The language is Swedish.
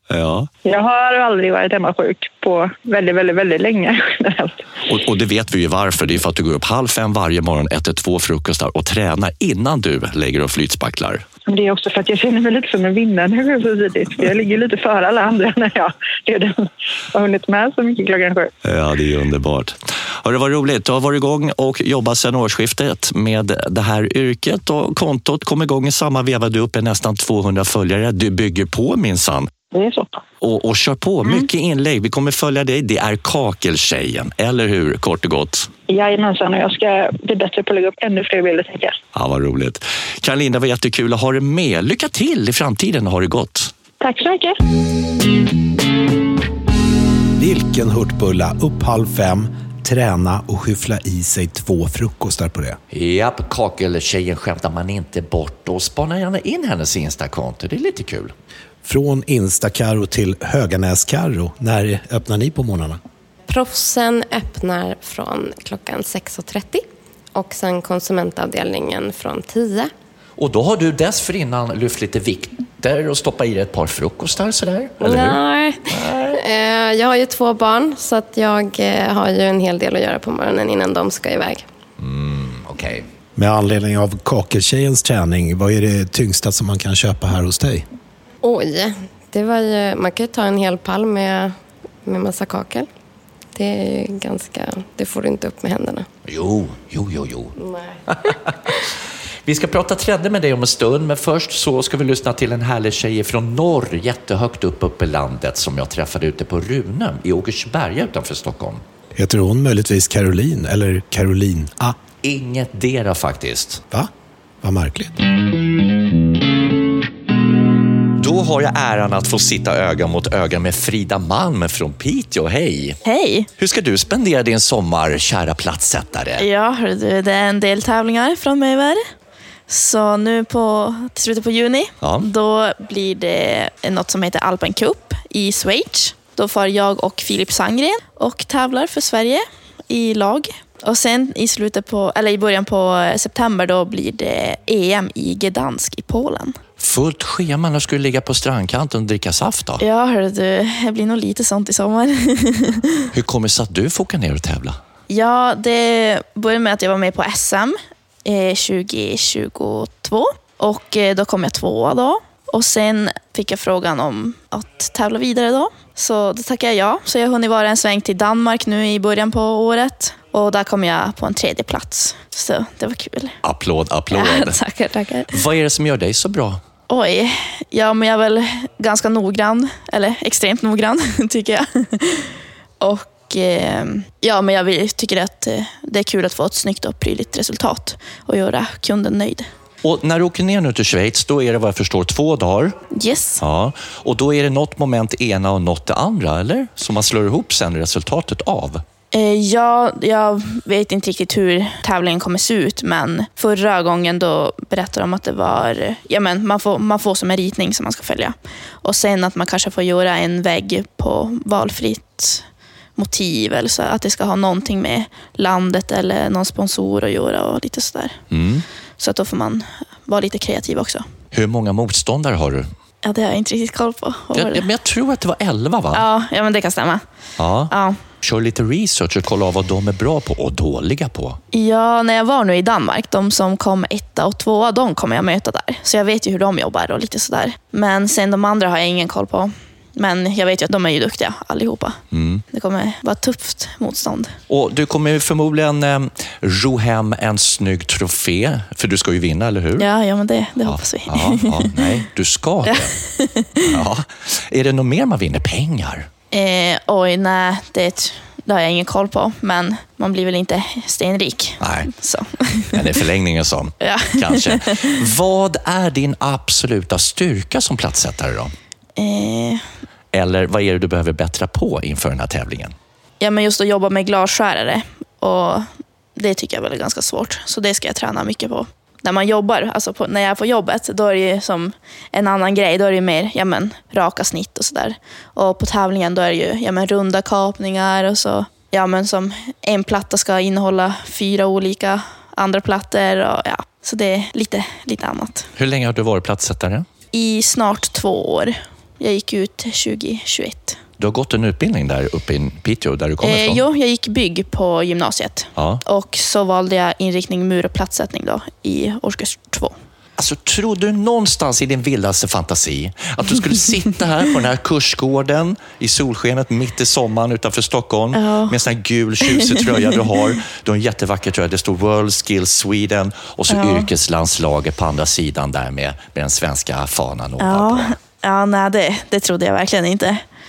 Ja. jag har aldrig varit hemma sjuk på väldigt, väldigt, väldigt länge generellt. Och, och det vet vi ju varför. Det är för att du går upp halv fem varje morgon, äter två frukostar och tränar innan du lägger och flytspacklar. Men det är också för att jag känner mig lite som en vinnare när jag går upp så tidigt. För jag ligger lite före alla andra när jag redan har hunnit med så mycket klockan sju. Ja, det är underbart. Har det varit roligt? Du har varit igång och jobbat sedan årsskiftet med det här yrket och kontot kom igång i samma veva. Du är uppe i nästan 200 följare. Du bygger på minsann. Det är så. Och, och kör på, mycket inlägg. Vi kommer följa dig. Det är Kakeltjejen, eller hur? Kort och gott. Jajamensan och jag ska bli bättre på att lägga upp ännu fler bilder tänker jag. Ja, vad roligt. Karolina, var jättekul att ha dig med. Lycka till i framtiden och ha det gott. Tack så mycket. Vilken hurtbulla! Upp halv fem, träna och skyffla i sig två frukostar på det. Japp, Kakeltjejen skämtar man inte bort och spana gärna in hennes Instakonto. Det är lite kul. Från Instacarro till Höganäscarro. När öppnar ni på morgnarna? Proffsen öppnar från klockan 6.30 och sen konsumentavdelningen från 10. Och då har du dessförinnan lyft lite vikter och stoppat i dig ett par frukostar sådär, eller hur? Nej. Eh, Jag har ju två barn så att jag eh, har ju en hel del att göra på morgonen innan de ska iväg. Okej. Med anledning av Kakeltjejens träning, vad är det tyngsta som man kan köpa här hos dig? Oj, det var ju, man kan ju ta en hel pall med, med massa kakel. Det är ju ganska, det får du inte upp med händerna. Jo, jo, jo, jo. Nej. Vi ska prata trender med dig om en stund, men först så ska vi lyssna till en härlig tjej från norr, jättehögt upp uppe i landet, som jag träffade ute på Runum i Åkersberga utanför Stockholm. Heter hon möjligtvis Caroline eller Caroline? Ah, Inget dera faktiskt. va? Vad märkligt. Då har jag äran att få sitta öga mot öga med Frida Malm från Piteå. Hej! Hej! Hur ska du spendera din sommar, kära platssättare? Ja, hörru du, det är en del tävlingar framöver. Så nu på, till slutet på juni, Ja. då blir det något som heter Alpen Cup i Schweiz. Då får jag och Filip Sandgren och tävlar för Sverige i lag. Och sen i, slutet på, eller i början på september då blir det EM i Gdansk i Polen. Fullt schema när du skulle ligga på strandkanten och dricka saft då? Ja, hörru du, det blir nog lite sånt i sommar. Hur kommer det sig att du får åka ner och tävla? Ja, det började med att jag var med på SM eh, 2022 och eh, då kom jag tvåa då. Och sen fick jag frågan om att tävla vidare då. Så då tackade jag ja. Så jag har hunnit vara en sväng till Danmark nu i början på året. Och där kom jag på en tredje plats. Så det var kul. Applåd, applåd. Ja, tackar, tackar. Vad är det som gör dig så bra? Oj, ja men jag är väl ganska noggrann, eller extremt noggrann tycker jag. Och eh, ja, men jag vill, tycker att eh, det är kul att få ett snyggt och prydligt resultat och göra kunden nöjd. Och när du åker ner nu till Schweiz, då är det vad jag förstår två dagar. Yes. Ja. Och då är det något moment ena och något det andra, eller? Som man slår ihop sen resultatet av. Eh, ja, jag vet inte riktigt hur tävlingen kommer se ut, men förra gången då berättade de att det var, ja men man får, man får som en ritning som man ska följa. Och sen att man kanske får göra en vägg på valfritt motiv, eller så att det ska ha någonting med landet eller någon sponsor att göra och lite sådär. Så att då får man vara lite kreativ också. Mm. Hur många motståndare har du? Ja, det har jag inte riktigt koll på. Vad var Jag, det? jag, men jag tror att det var elva, va? Ja, ja, men det kan stämma. Ja. Ja. Kör lite research och kolla av vad de är bra på och dåliga på. Ja, när jag var nu i Danmark, de som kom etta och tvåa, de kommer jag möta där. Så jag vet ju hur de jobbar och lite sådär. Men sen de andra har jag ingen koll på. Men jag vet ju att de är ju duktiga allihopa. Det kommer vara tufft motstånd. Och du kommer ju förmodligen eh, ro hem en snygg trofé, för du ska ju vinna, eller hur? Ja, ja men det, det hoppas vi. Ja, ja, nej, du ska det. Ja. Är det något mer man vinner? Pengar? Eh, oj, nej, det, det har jag ingen koll på. Men man blir väl inte stenrik. Nej, Så. men i förlängningen så. Ja. Kanske. Vad är din absoluta styrka som platssättare då? Eh, Eller vad är det du behöver bättra på inför den här tävlingen? ja, men just att jobba med glasskärare. Och det tycker jag väl är ganska svårt, så det ska jag träna mycket på. När man jobbar, alltså på, när jag är på jobbet, då är det ju som en annan grej. Då är det ju mer ja, men, raka snitt och sådär. Och på tävlingen då är det ju ja, men, runda kapningar och så ja, men som en platta ska innehålla fyra olika andra plattor. Och, ja. Så det är lite, lite annat. Hur länge har du varit plattsättare? I snart två år. Jag gick ut 2021. Du har gått en utbildning där uppe i Piteå, där du kommer Eh, ifrån. jo, jag gick bygg på gymnasiet. Ja. Och så valde jag inriktning mur och plattsättning då, i årskurs två. Alltså, trodde du någonstans i din vildaste fantasi att du skulle sitta här på den här kursgården i solskenet mitt i sommaren utanför Stockholm med en sån här gul tjusig tröja du har. Du har en jättevacker tröja. Det står World Skills Sweden och så yrkeslandslaget på andra sidan där med, med den svenska fanan ovanpå. Ja, ja nej, det, det trodde jag verkligen inte.